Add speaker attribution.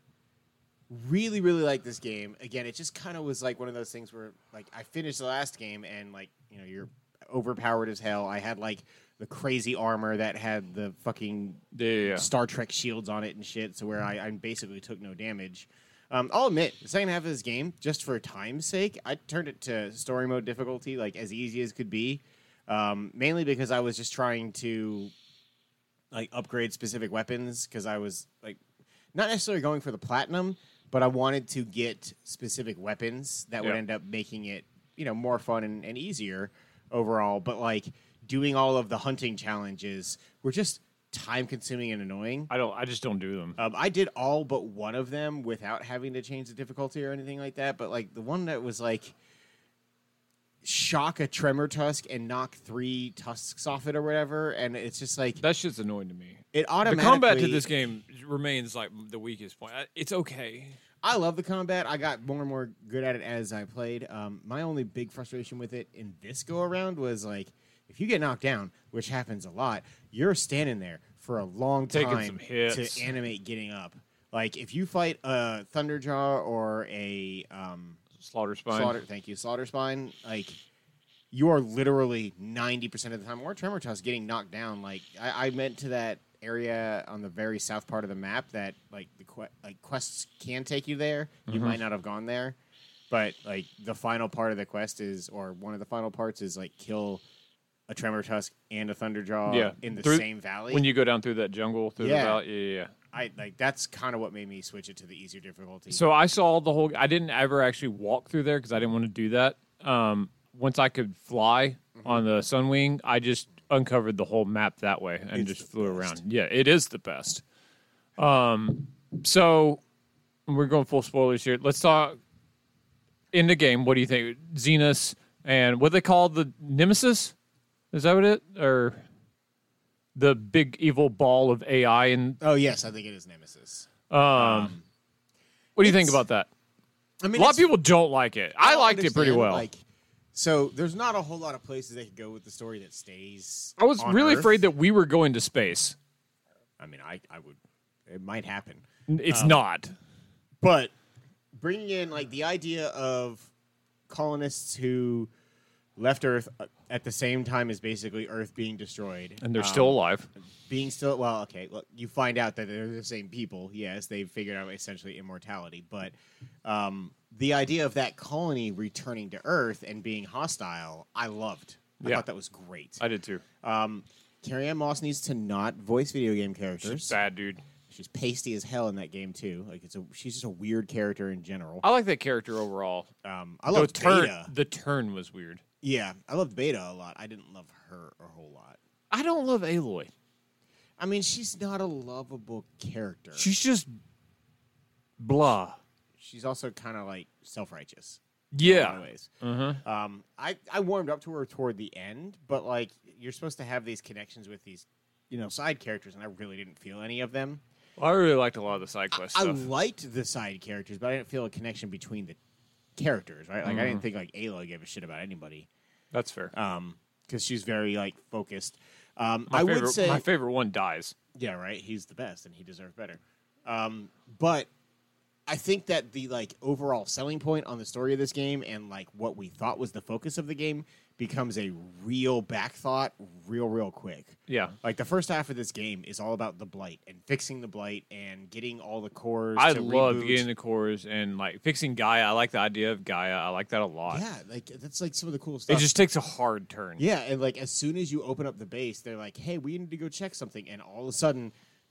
Speaker 1: really really like this game. Again, it just kind of was like one of those things where like I finished the last game and like you know you're overpowered as hell. I had like the crazy armor that had the fucking
Speaker 2: Yeah, yeah, yeah.
Speaker 1: Star Trek shields on it and shit, so where I, I basically took no damage. Um, I'll admit, the second half of this game, just for time's sake, I turned it to story mode difficulty, like as easy as could be, um, mainly because I was just trying to like upgrade specific weapons because I was like not necessarily going for the platinum, but I wanted to get specific weapons that would
Speaker 2: Yeah.
Speaker 1: end up making it you know more fun and, and easier overall. But like doing all of the hunting challenges were just time consuming and annoying.
Speaker 2: I don't. I just don't do them.
Speaker 1: Um, I did all but one of them without having to change the difficulty or anything like that. But like the one that was like shock a tremor tusk and knock three tusks off it or whatever, and it's just like
Speaker 2: That shit's annoying to me.
Speaker 1: it
Speaker 2: The
Speaker 1: automatically
Speaker 2: combat to this game remains like the weakest point. I- It's okay.
Speaker 1: I love the combat. I got more and more good at it as I played. Um, my only big frustration with it in this go around was like, if you get knocked down, which happens a lot, you're standing there for a long
Speaker 2: Taking
Speaker 1: time
Speaker 2: some hits.
Speaker 1: to animate getting up. Like if you fight a Thunderjaw or a um,
Speaker 2: Slaughter spine.
Speaker 1: Slaughter, thank you, Slaughter Spine, like you are literally ninety percent of the time, or Tremor Tusk, getting knocked down. Like I, I meant to that area on the very south part of the map that like the que- like quests can take you there. You
Speaker 2: Mm-hmm.
Speaker 1: might not have gone there, but like the final part of the quest is, or one of the final parts is like kill a Tremor Tusk and a Thunderjaw
Speaker 2: Yeah,
Speaker 1: in the
Speaker 2: through-
Speaker 1: same valley.
Speaker 2: When you go down through that jungle, through
Speaker 1: Yeah.
Speaker 2: the valley, yeah, yeah, yeah.
Speaker 1: I like that's kind of what made me switch it to the easier difficulty.
Speaker 2: So I saw the whole. I didn't ever actually walk through there because I didn't want to do that. Um, once I could fly
Speaker 1: Mm-hmm.
Speaker 2: on the Sunwing, I just uncovered the whole map that way and
Speaker 1: It's
Speaker 2: just
Speaker 1: the
Speaker 2: flew
Speaker 1: best.
Speaker 2: around. Yeah, it is the best. Um, so we're going full spoilers here. Let's talk in the game. What do you think, Xenos and what they call the Nemesis? Is that what it or the big evil ball of AI? And
Speaker 1: oh yes, I think it is Nemesis.
Speaker 2: what do you think
Speaker 1: It's-
Speaker 2: about that?
Speaker 1: I mean,
Speaker 2: a lot
Speaker 1: it's
Speaker 2: of people don't like it. I
Speaker 1: don't
Speaker 2: liked it pretty
Speaker 1: understand,
Speaker 2: well.
Speaker 1: Like, so there's not a whole lot of places they could go with the story that stays.
Speaker 2: I was
Speaker 1: on
Speaker 2: really
Speaker 1: Earth.
Speaker 2: afraid that we were going to space.
Speaker 1: I mean, I, I would. It might happen,
Speaker 2: N- It's not.
Speaker 1: but bringing in like the idea of colonists who left Earth uh, at the same time as basically Earth being destroyed,
Speaker 2: And they're
Speaker 1: um,
Speaker 2: still alive.
Speaker 1: being still well okay look you find out that they're the same people yes they figured out essentially immortality but um, the idea of that colony returning to earth and being hostile i loved i
Speaker 2: Yeah.
Speaker 1: thought that was great
Speaker 2: I did too.
Speaker 1: carrie ann moss needs to not voice video game characters
Speaker 2: Bad dude.
Speaker 1: she's pasty as hell in that game too like it's a she's just a weird character in general
Speaker 2: I like that character overall.
Speaker 1: um, i
Speaker 2: The
Speaker 1: love
Speaker 2: Uh, turn,
Speaker 1: beta
Speaker 2: the turn was weird.
Speaker 1: yeah i loved beta a lot i didn't love her a whole lot
Speaker 2: I don't love Aloy.
Speaker 1: i mean she's not a lovable character
Speaker 2: She's just blah.
Speaker 1: she's also kind of like self-righteous lot
Speaker 2: Yeah. Mm-hmm.
Speaker 1: of ways. Um, I, I warmed up to her toward the end, but like you're supposed to have these connections with these, you know, side characters, and I really didn't feel any of them.
Speaker 2: I really liked a lot of the side quest
Speaker 1: I
Speaker 2: stuff.
Speaker 1: liked the side characters, but I didn't feel a connection between the characters. Right? Like I
Speaker 2: Mm-hmm.
Speaker 1: didn't think like Ayla gave a shit about anybody
Speaker 2: That's fair.
Speaker 1: because she's very like focused. Um,
Speaker 2: my
Speaker 1: I
Speaker 2: favorite,
Speaker 1: would say
Speaker 2: my favorite one dies.
Speaker 1: yeah, right. He's the best, and he deserves better. Um, but I think that the like overall selling point on the story of this game and like what we thought was the focus of the game becomes a real back thought real real quick.
Speaker 2: Yeah.
Speaker 1: Like the first half of this game is all about the blight and fixing the blight and getting all the cores.
Speaker 2: I
Speaker 1: to
Speaker 2: loved
Speaker 1: reboot.
Speaker 2: getting the cores and like fixing Gaia. I like the idea of Gaia. I like that a lot.
Speaker 1: yeah, like that's like some of the cool
Speaker 2: It
Speaker 1: stuff.
Speaker 2: just takes a hard turn.
Speaker 1: Yeah, and like as soon as you open up the base, they're like, "Hey, we need to go check something," and all of a sudden,